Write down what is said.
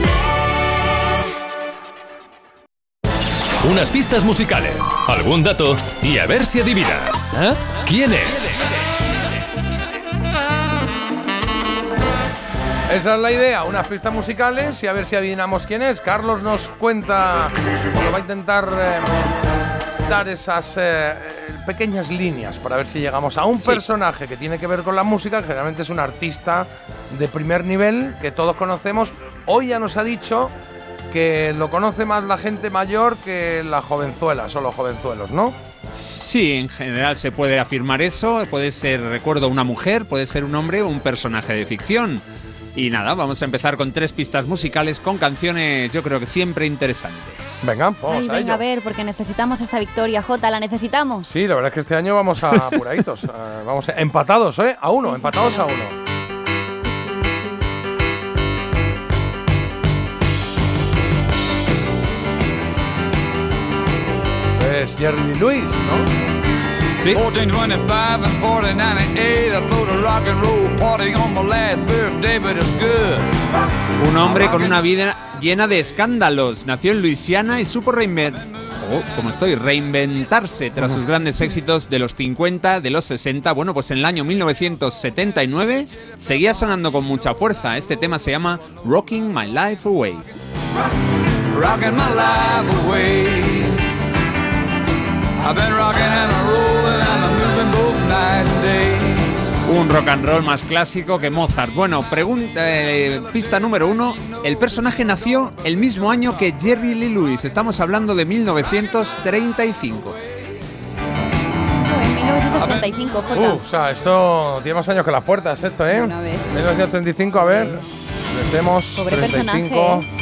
algunas pistas musicales, algún dato y a ver si adivinas. ¿Eh? ¿Quién es? Esa es la idea, unas pistas musicales y ¿eh? a ver si adivinamos quién es. Carlos nos cuenta, bueno, va a intentar eh, dar esas eh, pequeñas líneas para ver si llegamos a un Sí. personaje que tiene que ver con la música. que Generalmente es un artista de primer nivel que todos conocemos. Hoy ya nos ha dicho que lo conoce más la gente mayor que las jovenzuelas o los jovenzuelos, ¿no? Sí, en general se puede afirmar eso. Puede ser, recuerdo, una mujer, puede ser un hombre o un personaje de ficción. Y nada, vamos a empezar con tres pistas musicales con canciones, yo creo que siempre interesantes. Venga, vamos Ay, a venga, ello. a ver, porque necesitamos esta victoria, Jota, la necesitamos. Sí, la verdad es que este año vamos a apuraditos. eh, vamos a- empatados, ¿eh? A uno, empatados a uno. Esto Es Jerry Lewis, ¿no? 1425 and 1498, I threw the rock and roll party on my last birthday, but it's good. Un hombre con una vida llena de escándalos. Nació en Luisiana y supo reinventar. como estoy, reinventarse tras sus grandes éxitos de los 50, de los 60. Bueno, pues en el año 1979 seguía sonando con mucha fuerza. Este tema se llama Rocking My Life Away. Rocking my life away. I've been rocking and a rolling and I'm moving both night and day. Un rock and roll más clásico que Mozart. Bueno, pregunta, eh, pista número uno. El personaje nació el mismo año que Jerry Lee Lewis. Estamos hablando de 1935. En 1935, Jota. Uh, o sea, esto tiene más años que las puertas, esto, ¿eh? Una vez. 1935, a ver. Metemos Pobre 35.